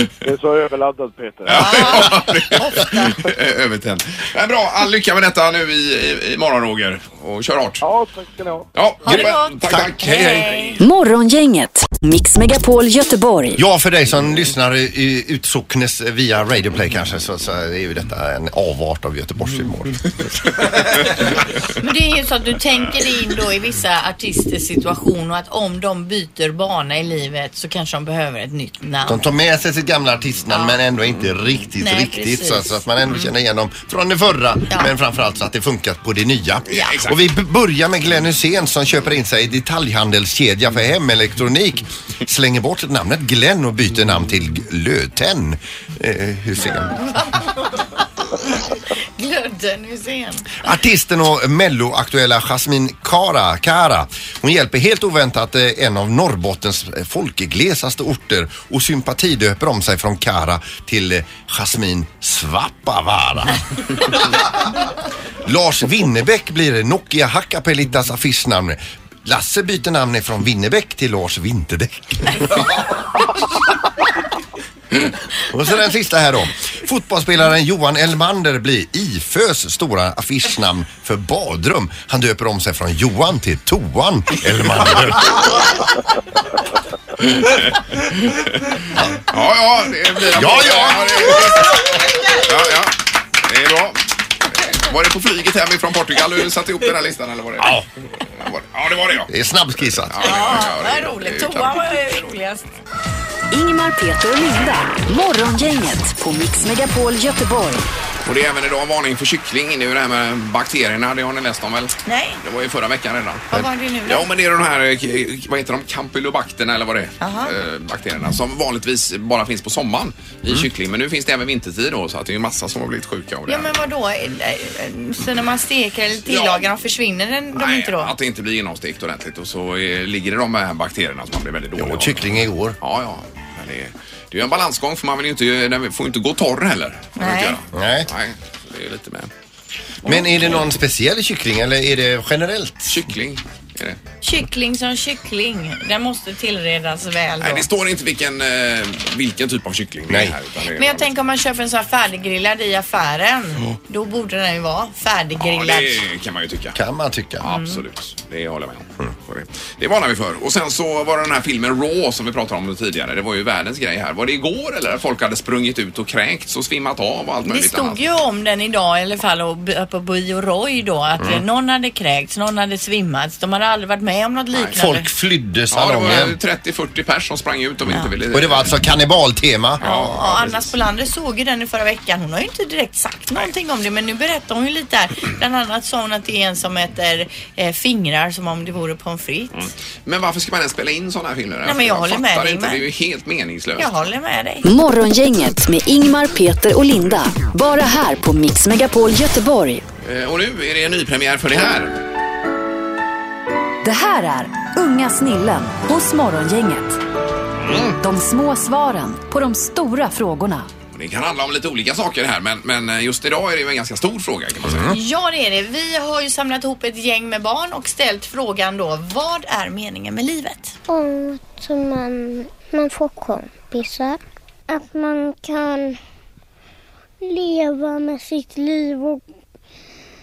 Du är så överladdad Peter. Eh, Övertänd. Men bra, all lycka med detta nu i, i, imorgon Roger. Och kör hårt. Ja, tack ska ni ha. Ja, Ha det toppen. gott. Tack, tack. Hej, hej. Morgongänget, Mix Megapol Göteborg. Ja, för dig Mm. som lyssnar i- i- utsocknes via Radio Play kanske så, så är ju detta en avart av Mm. Göteborgsfilmår. Men det är ju så att du tänker dig in då i vissa artisters situation och att om de byter bana i livet så kanske de behöver ett nytt De namn. tar med sig sitt gamla artistnamn men ändå inte riktigt, Nej, riktigt. Så, precis. Mm. så att man ändå känner igen dem från det förra men framförallt så att det funkat på det nya. Och vi b- börjar med Glenn Hussein som köper in sig i detaljhandelskedja för hemelektronik. Slänger bort namnet Glenn och byter namn till Löten eh, Hussein. Glödden Hysén. Artisten och melloaktuella Jasmine Kara, Kara. Hon hjälper helt oväntat eh, en av Norrbottens eh, folkglesaste orter och sympatidöper om sig från Kara till eh, Jasmine Svappavaara. Lars Winnerbäck blir Nokia Hakkapelittas affischnamn. Lasse byter namn från Winnerbäck till Lars Vinterdäck. Och så den sista här då. Fotbollsspelaren Johan Elmander blir IFÖs stora affischnamn för badrum. Han döper om sig från Johan till Toan Elmander. Ja, ja, det blir Ja, ja. det- ja, ja. Det är bra. Var det på flyget hemifrån Portugal du satte ihop den här listan eller var det? Ja. var det- Ja, det var det ja. Det är snabbskissat. Ja, det- vad roligt. det är Toan var ju roligast. Ingmar, Peter och Linda. Morgongänget på Mix Megapol Göteborg. Och det är även idag varning för kyckling. Det är ju det här med bakterierna. Det har ni läst om väl? Nej. Det var ju förra veckan redan. Vad var det nu då? Ja, men det är de här, eh, k- vad heter de, campylobacterna eller vad det är, eh, bakterierna som vanligtvis bara finns på sommaren i kyckling. Men nu finns det även vintertid då, så att det är ju massa som har blivit sjuka av det. Mm. Ja här. men vadå? Eh, Så när man steker eller tillagar dem försvinner den, de inte då? Att det inte blir genomstekt ordentligt och så eh, ligger det de här bakterierna som man blir väldigt dålig Jo, av. kyckling igår. Ja, ja. Men det, är- det är ju en balansgång för man vill ju inte, den får ju inte gå torr heller. Får man Nej. inte göra. Nej. Nej, det är lite med. Men är det någon speciell kyckling eller är det generellt? Kyckling är det. Kyckling som kyckling. Den måste tillredas väl då. Nej, det står inte vilken, eh, vilken typ av kyckling det Nej. är här. Utan det är Men jag tänker om man köper en sån här färdiggrillad i affären. Då borde den ju vara Mm. Ja, färdiggrillad. det kan man ju tycka. Kan man tycka. Absolut, det håller jag med om. För Det, det varnar vi för. Och sen så var det den här filmen Raw som vi pratade om tidigare. Det var ju världens grej här. Var det igår eller? Folk hade sprungit ut och kräkts och svimmat av och allt Det möjligt stod annat. ju om den idag i alla fall och b- på Bio Roy då att eh, någon hade kräkts, någon hade svimmats. De hade aldrig varit med om något liknande. Folk flydde Ja, det var salongen. 30-40 pers som sprang ut och inte ville... Och det var alltså kannibaltema. Ja, Anna Spolander såg ju den i förra veckan. Hon har ju inte direkt sagt någonting om det men nu berättar hon ju lite här. Bland annat sa hon att det är en som äter eh, fingrar som om det vore pommes frites. Men varför ska man ens spela in sådana här filmer? Nej, men jag håller med fattar dig, inte. men- Det är ju helt meningslöst. Jag håller med dig. Morgongänget med Ingmar, Peter och Linda. Bara här på Mix Megapol Göteborg. Eh, Och nu är det en ny premiär för det här. Det här är Unga snillen hos Morgongänget. De små svaren på de stora frågorna. Det kan handla om lite olika saker här, men, men just idag är det ju en ganska stor fråga kan man säga. Ja det är det. Vi har ju samlat ihop ett gäng med barn och ställt frågan då vad är meningen med livet? att man, man får kompisar. Att man kan leva med sitt liv och